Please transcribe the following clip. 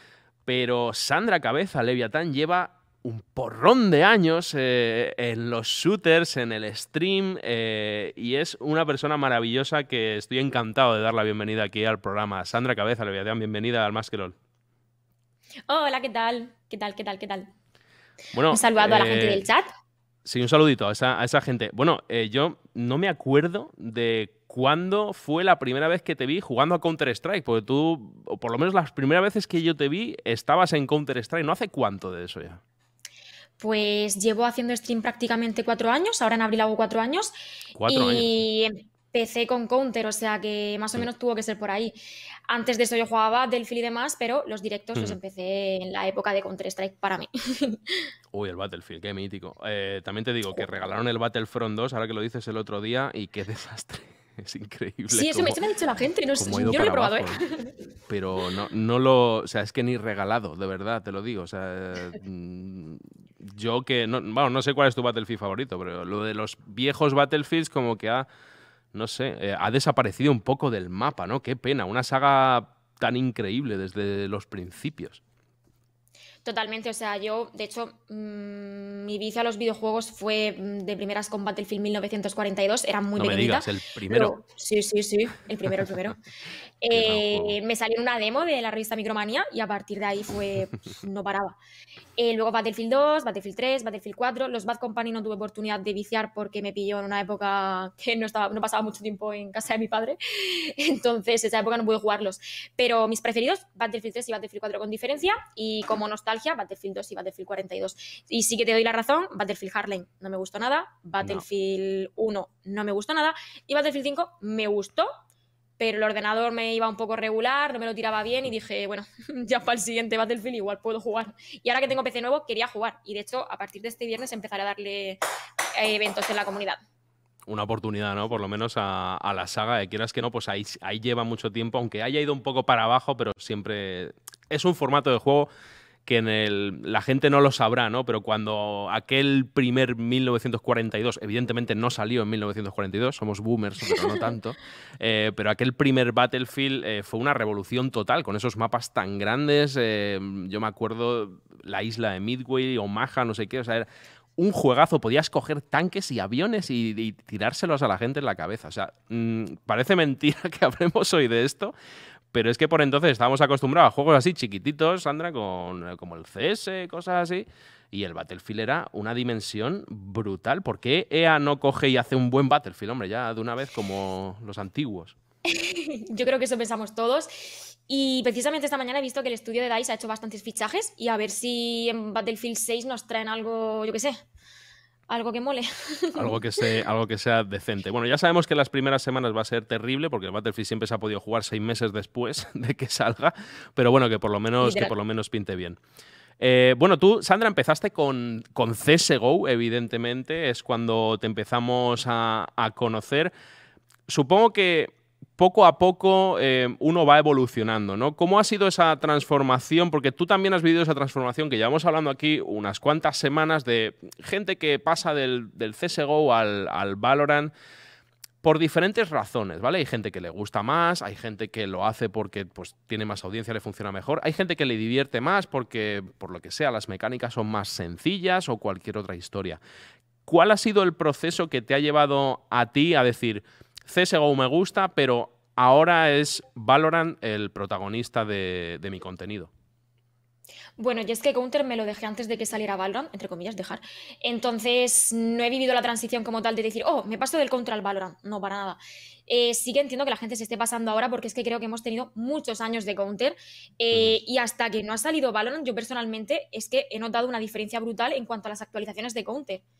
pero Sandra Cabeza, Leviatán, lleva un porrón de años eh, en los shooters, en el stream, eh, y es una persona maravillosa que estoy encantado de dar la bienvenida aquí al programa. Sandra Cabeza, Leviatán, bienvenida al Masquerol. Hola, ¿qué tal? ¿Qué tal? ¿Qué tal? ¿Qué tal? Bueno, un saludo a la gente del chat. Sí, un saludito a esa, a esa gente. Bueno, eh, yo no me acuerdo de ¿cuándo fue la primera vez que te vi jugando a Counter-Strike? Porque tú, o por lo menos las primeras veces que yo te vi, estabas en Counter-Strike. ¿No hace cuánto de eso ya? Pues llevo haciendo stream prácticamente cuatro años, ahora en abril hago cuatro años. Cuatro y empecé con Counter, o sea que más o menos tuvo que ser por ahí. Antes de eso yo jugaba Delphi y demás, pero los directos los empecé en la época de Counter-Strike para mí. Uy, el Battlefield, qué mítico. Eh, también te digo que regalaron el Battlefront 2, ahora que lo dices el otro día, y qué desastre. Es increíble. Sí, eso, me, ha dicho la gente. No, yo no lo he probado, ¿eh? Pero no, no lo. O sea, es que ni regalado, de verdad, te lo digo. O sea, mm, yo que. No, bueno, no sé cuál es tu Battlefield favorito, pero lo de los viejos Battlefields, como que ha. No sé, eh, ha desaparecido un poco del mapa, ¿no? Qué pena. Una saga tan increíble desde los principios. Totalmente, o sea, yo, de hecho, mmm, mi vicio a los videojuegos fue mm, de primeras con Battlefield 1942, era muy no Me digas, el primero. sí, sí, sí, el primero, el primero. eh, me salió una demo de la revista Micromanía y a partir de ahí fue, no paraba. Eh, luego Battlefield 2, Battlefield 3, Battlefield 4. Los Bad Company no tuve oportunidad de viciar porque me pilló en una época que no, estaba, no pasaba mucho tiempo en casa de mi padre. Entonces, esa época no pude jugarlos. Pero mis preferidos, Battlefield 3 y Battlefield 4 con diferencia. Y como nostalgia, Battlefield 2 y Battlefield 42. Y sí que te doy la razón, Battlefield Hardline no me gustó nada. Battlefield 1 no me gustó nada. Y Battlefield 5 me gustó, pero el ordenador me iba un poco regular, no me lo tiraba bien y dije, bueno, ya para el siguiente Battlefield igual puedo jugar. Y ahora que tengo PC nuevo, quería jugar. Y de hecho, a partir de este viernes empezaré a darle eh, eventos en la comunidad. Una oportunidad, ¿no? Por lo menos a, la saga, de quieras que no, pues ahí, ahí lleva mucho tiempo, aunque haya ido un poco para abajo, pero siempre es un formato de juego que en el, la gente no lo sabrá, ¿no? Pero cuando aquel primer 1942, evidentemente no salió en 1942, somos boomers, pero no tanto, eh, pero aquel primer Battlefield eh, fue una revolución total, con esos mapas tan grandes, eh, yo me acuerdo la isla de Midway, Omaha, no sé qué, o sea, era un juegazo, podías coger tanques y aviones y, tirárselos a la gente en la cabeza. O sea, mm, parece mentira que hablemos hoy de esto, pero es que por entonces estábamos acostumbrados a juegos así chiquititos, Sandra, con, eh, como el CS, cosas así. Y el Battlefield era una dimensión brutal. ¿Por qué EA no coge y hace un buen Battlefield, hombre, ya de una vez como los antiguos? Yo creo que eso pensamos todos. Y precisamente esta mañana he visto que el estudio de DICE ha hecho bastantes fichajes y a ver si en Battlefield 6 nos traen algo, yo qué sé, algo que mole. algo, que sea, algo que sea decente. Bueno, ya sabemos que las primeras semanas va a ser terrible porque el Battlefield siempre se ha podido jugar seis meses después de que salga, pero bueno, que por lo menos, que por lo menos pinte bien. Eh, bueno, tú, Sandra, empezaste con, con CSGO, evidentemente, es cuando te empezamos a, a conocer. Supongo que poco a poco eh, uno va evolucionando, ¿no? ¿Cómo ha sido esa transformación? Porque tú también has vivido esa transformación que llevamos hablando aquí unas cuantas semanas de gente que pasa del, CSGO al, al, Valorant por diferentes razones, ¿vale? Hay gente que le gusta más, hay gente que lo hace porque pues, tiene más audiencia, le funciona mejor, hay gente que le divierte más porque, por lo que sea, las mecánicas son más sencillas o cualquier otra historia. ¿Cuál ha sido el proceso que te ha llevado a ti a decir CSGO me gusta, pero ahora es Valorant el protagonista de, mi contenido. Bueno, y es que Counter me lo dejé antes de que saliera Valorant, entre comillas, dejar. Entonces, no he vivido la transición como tal de decir, oh, me paso del Counter al Valorant. No, para nada. Eh, sí que entiendo que la gente se esté pasando ahora porque es que creo que hemos tenido muchos años de Counter eh, y hasta que no ha salido Valorant, yo personalmente es que he notado una diferencia brutal en cuanto a las actualizaciones de Counter.